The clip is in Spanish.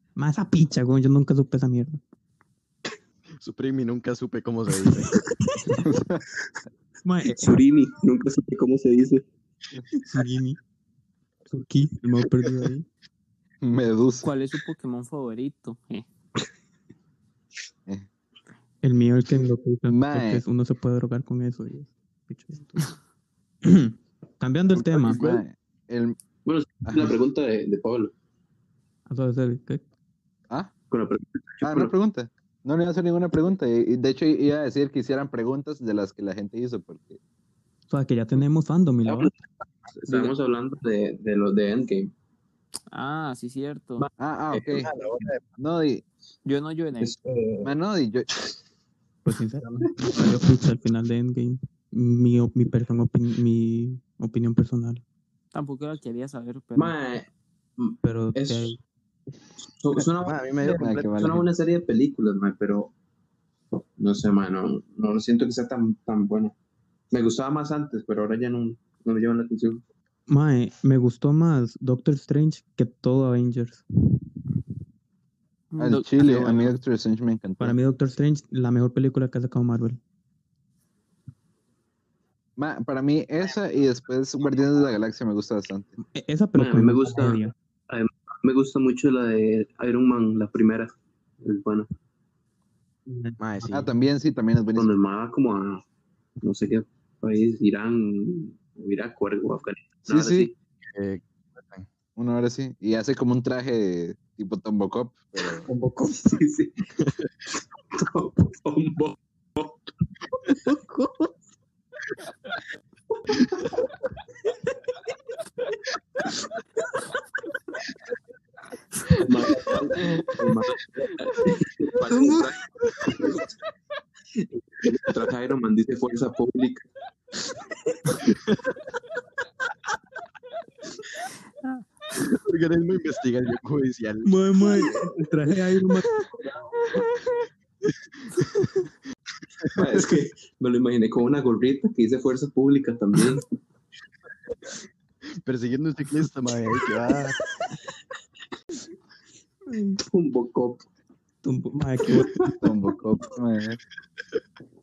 Más esa picha, güey. Yo nunca supe esa mierda. Suprimi nunca supe cómo se dice. Mae, Surimi, nunca supe cómo se dice. surimi. Surki, el modo perdido ahí. Medusa. ¿Cuál es su Pokémon favorito? Eh, El mío, el que me lo puso, Mae. porque Uno se puede drogar con eso. y- picho, esto. Cambiando el tema. Ma, el- Bueno, la pregunta de, de Pablo. Ah, suave, suave, ¿qué? ah, Con la pregunta. ah, no pregunta. No le iba a hacer ninguna pregunta. Y, y de hecho, iba a decir que hicieran preguntas de las que la gente hizo. Porque... Suave, que ya tenemos fandom y la hora. Estábamos hablando de, de lo de Endgame. Ah, sí, cierto. Ah, ah, Eh, ok. a la hora de- No, di, Yo no lloré. eh, ma, no, di, yo, Pues sinceramente, valió pucha al final de Endgame. Mi, op- mi, person- opin- mi opinión personal. Tampoco la quería saber, pero. Mae, Pero es, de- su- suena, ma, a mí me dio Ma, qué completo. mala suena una serie de películas, mae, pero no sé, mae, no, no lo siento que sea tan, tan buena. Me gustaba más antes, pero ahora ya no, no me llama la atención. Mae, me gustó más Doctor Strange que todo Avengers. al Doc- chile, Pero a mí bueno, Doctor Strange me encantó. Para mí, Doctor Strange, la mejor película que ha sacado Marvel. Ma, para mí esa y después Guardianes de la Galaxia me gusta bastante. E- Esa, pero Mae, a con mí me una gusta. comedia. Me gusta mucho la de Iron Man, la primera. Es buena. Ma, sí. Ah, también, sí, también es Cuando buenísimo. el mae va como a no sé qué país, Irán, o Irak o algo, Afganistán. Sí, ahora sí, Eh, una hora sí. Y hace como un traje tipo Tombo Cop, pero Combo Cop, sí, sí. Combo Cop. Ma- ma- Tras Iron Man dice fuerza pública. Organismo de investigación judicial. Mae, mae, el traje de Iron Man. Ma, Es que me lo imaginé con una gorrita que dice fuerza pública también. Persiguiendo un ciclista, mae. ahí que ah, va. Combo Cop. Tumbo- mae, qué bueno. Tombo Cop, mae.